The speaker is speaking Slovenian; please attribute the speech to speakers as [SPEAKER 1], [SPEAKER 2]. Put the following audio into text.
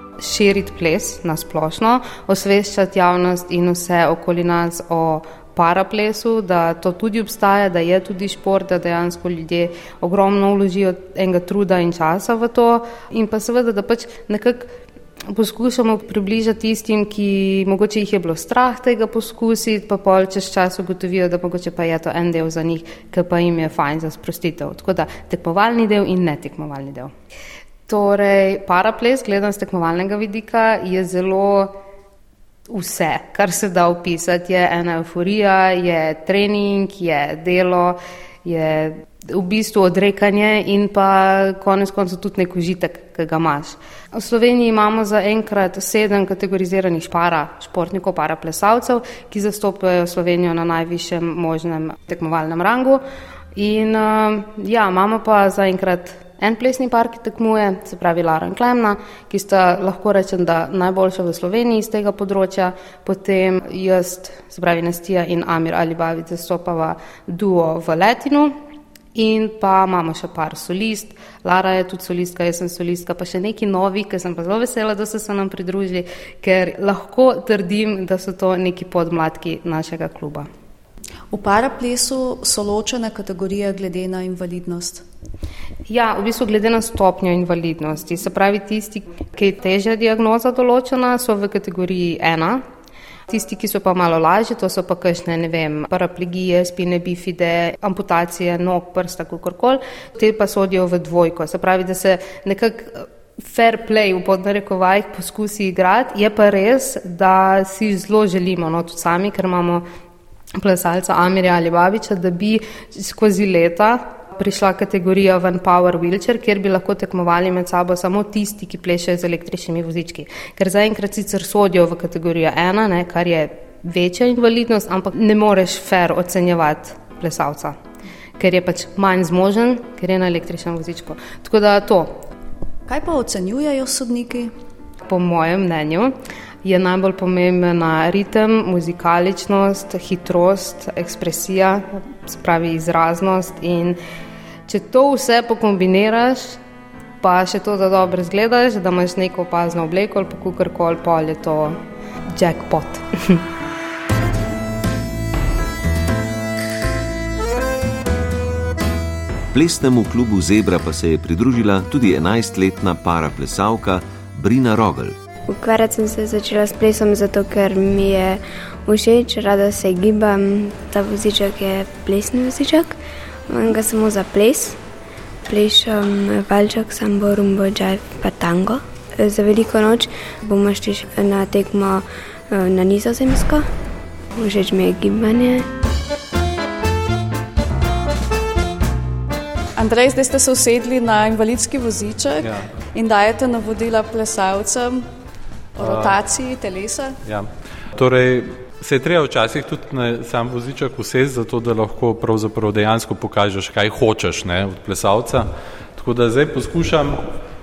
[SPEAKER 1] Širiti ples na splošno, osveščati javnost in vse okoli nas o paraplesu, da to tudi obstaja, da je tudi šport, da dejansko ljudje ogromno vložijo enega truda in časa v to in pa seveda, da pač nekako poskušamo približati tistim, ki mogoče jih je bilo strah tega poskusiti, pa pol čez čas ugotovijo, da mogoče pa je to en del za njih, ki pa jim je fajn za sprostitev. Tako da tekmovalni del in netekmovalni del. Torej, paraples, gledam z tekmovalnega vidika, je zelo vse, kar se da opisati. Je ena euforija, je trening, je delo, je v bistvu odrekanje in pa konec koncev tudi nek užitek, ki ga imaš. V Sloveniji imamo zaenkrat sedem kategoriziranih para športnikov, para plesalcev, ki zastopajo Slovenijo na najvišjem možnem tekmovalnem rangu. In ja, imamo pa zaenkrat en plesni par, ki tekmuje, se pravi Lara in Klemna, ki sta lahko rečem, da najboljša v Sloveniji iz tega področja, potem jaz, se pravi Nastija in Amir Alibavic zastopava duo v Letinu. In pa imamo še par solist, Lara je tudi solistka, jaz sem solistka, pa še neki novi, ki sem pa zelo vesela, da so se nam pridružili, ker lahko trdim, da so to neki podmladki našega kluba.
[SPEAKER 2] V paraplesu so ločene kategorije glede na invalidnost.
[SPEAKER 1] Ja, v bistvu glede na stopnjo invalidnosti. Se pravi, tisti, ki je težja diagnoza določena, so v kategoriji ena. Tisti, ki so pa malo lažji, to so pa kakšne, ne vem, paraplegije, spine bifide, amputacije nog, prsta, kakorkoli, te pa sodijo v dvojko. Se pravi, da se nekako fair play v podnarekovajih poskusi igrati, je pa res, da si zelo želimo, no tudi sami, ker imamo plesalca Amirja ali Babiča, da bi skozi leta prišla kategorija Van Power Wheelchair, kjer bi lahko tekmovali med sabo samo tisti, ki plešajo z električnimi vozički. Ker zaenkrat sicer sodijo v kategorijo ena, ne, kar je večja invalidnost, ampak ne moreš fair ocenjevati plesalca, ker je pač manj zmožen, ker je na električnem vozičku. Tako da to.
[SPEAKER 2] Kaj pa ocenjujejo sodniki?
[SPEAKER 1] Po mojem mnenju je najbolj pomembna ritem, muzikaličnost, hitrost, ekspresija, spravi izraznost in če to vse pokombiniraš, pa še to, da dobro izgledaš, da imaš neko opazno obleko ali pa kukorkoli, pa je to jackpot.
[SPEAKER 3] Plesnemu klubu Zebra pa se je pridružila tudi 11-letna paraplesalka Brina Rogel.
[SPEAKER 4] Ukvarjati sem se začela s plesom, zato ker mi je všeč, rada se gibam. Ta voziček je plesni voziček, imam ga samo za ples. Plešem valček, sambo, rumbo, džaj, pa tango. Za veliko noč bomo šli na tekmo eh, na nizozemsko, všeč mi je gibanje.
[SPEAKER 2] Andrej, zdaj ste se usedli na invalidski voziček ja. in dajete navodila plesalcem rotaciji telesa.
[SPEAKER 5] Ja. Torej, se je treba včasih tudi na sam voziček usesti, zato da lahko dejansko pokažeš, kaj hočeš ne, od plesalca. Tako da zdaj poskušam,